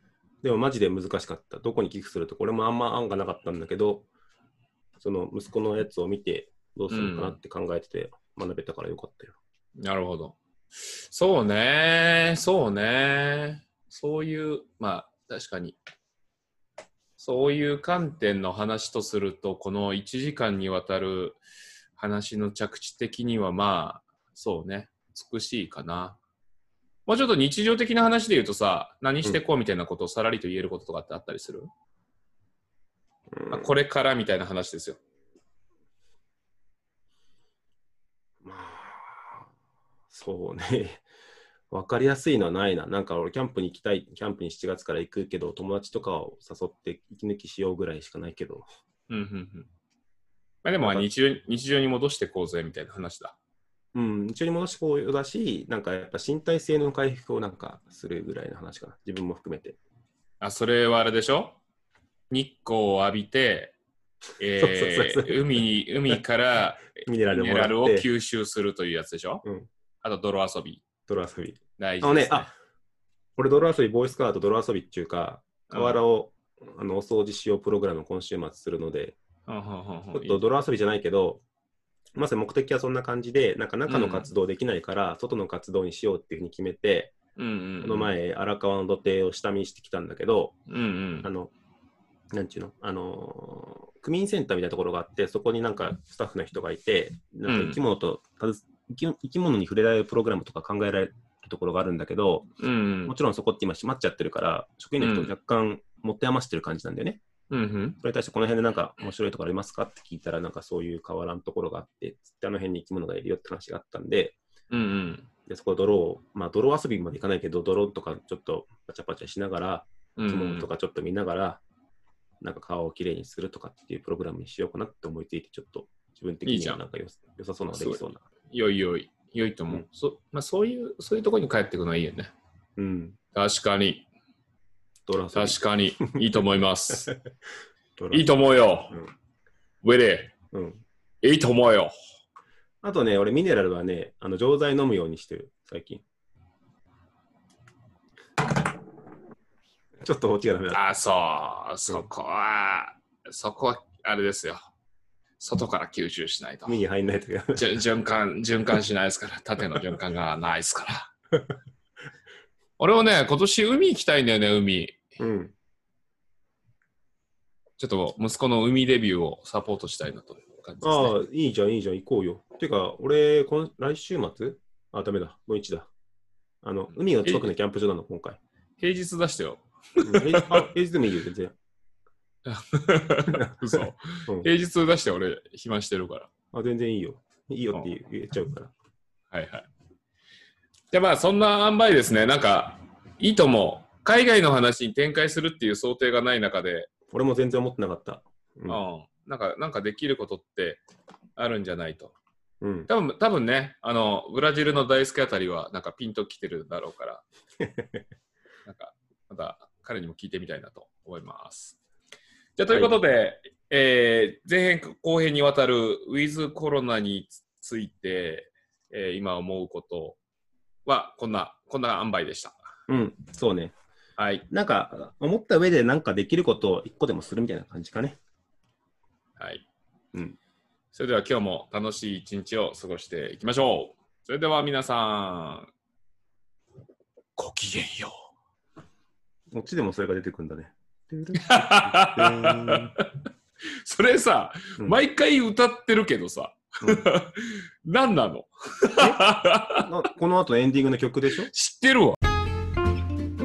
でもマジで難しかった。どこに寄付するとこれもあんま案がなかったんだけど、その息子のやつを見てどうするのかなって考えてて学べたからよかったよ。なるほど。そうね。そうね。そういう、まあ確かに。そういう観点の話とすると、この1時間にわたる話の着地的には、まあ、そうね、美しいかな。もうちょっと日常的な話で言うとさ、何してこうみたいなことをさらりと言えることとかってあったりする、うんまあこれからみたいな話ですよ。まあ、そうね。 分かりやすいのはないな。なんか俺、キャンプに行きたい、キャンプに7月から行くけど、友達とかを誘って息抜きしようぐらいしかないけど。うんうんうん。まあでもまあなんか日常に、日常に戻してこうぜみたいな話だ。うん、一応に戻しこうだし、なんかやっぱ身体性の回復をなんかするぐらいの話かな。自分も含めて。あ、それはあれでしょ日光を浴びて、え そうそうそうー、海に、海から ミネラルミネもラらルをって、吸収するというやつでしょうんあと泥遊び。泥遊び。大あ事のでねす、ね。あ俺、泥遊び、ボーイスカート泥遊びっていうか、河原を、あのお掃除しようプログラムを今週末するので、うんうんちょっうんうとん。泥遊びじゃないけど、まさに目的はそんな感じで、なんか中の活動できないから、外の活動にしようっていうふうに決めて、うんうん。この。前、荒川の土手を下見してきたんだけど、うんうんあ。の、なんちゅうの、あのー区民センターみたいなところがあって、そこになんかスタッフの人がいて、なんか生き物と、生き生き物に触れられるプログラムとか考えられるところがあるんだけど、うんうんもちろんそこって今閉まっちゃってるから、職員の人うん若干持って余してる感じなんだよね。うんうん。それに対してこの辺でなんか面白いところありますかって聞いたら、なんかそういう河原のところがあって、つってあの辺に生き物がいるよって話があったんで、うんうん。でそこ泥を、まあ泥遊びまでいかないけど、泥とかちょっとパチャパチャしながら、う生んきうん物とかちょっと見ながら、なんか川をきれいにするとかっていうプログラムにしようかなって思いついて、ちょっと自分的いいにじゃはんなんかよ良さそうなのができそうな。良い良い。良いと思う。うんそまあ、そういう、そういうところに帰ってくのはいいよね。うん。確かに。泥遊び。確かに。いいと思います。 泥遊びいいと思うよ。ウェレうん。うん。いいと思うよ。あとね、俺ミネラルはね、あの錠剤飲むようにしてる、最近。ちょっと落ちがダメだった。あ、そう。そこは、そこは、あれですよ。外から吸収しないと。目に入んないというかじゅ循環、循環しないですから。縦の循環がないですから。 俺もね、今年海行きたいんだよね、海。 うん。ちょっと息子の海デビューをサポートしたいなという感じです、ね。ああ、いいじゃん、いいじゃん、行こうよ。てか、俺、今来週末あ、ダメだ、土日だ。あの、海の近くのキャンプ場なの、今回。平日出 してよ。うん平日あ平日でもいいよ、全然。嘘。うん平日出して俺、暇してるから。あ、全然いいよ。いいよって言う言っちゃうから。はいはい。じゃあまあ、そんな塩梅ですね。なんか、いいとも、海外の話に展開するっていう想定がない中で、俺も全然思ってなかった。うんうん、なんか、なんかできることってあるんじゃないと。うん。多分、多分ね、あの、ブラジルの大好きあたりは、なんかピンときてるだろう から、なんか、また彼にも聞いてみたいなと思います。じゃあ、ということで、えー前編後編にわたるウィズコロナについて、えー今思うことは、こんな、こんな塩梅でした。うん、そうね。はい。なんか、思った上でなんかできることを一個でもするみたいな感じかね。はい。うんそれでは今日も楽しい一日を過ごしていきましょう。それでは皆さん、ごきげんよう。こっちでもそれが出てくんだね。 それさ、うん毎回歌ってるけどさ、うん 何なのなこの後エンディングの曲でしょ知ってるわ。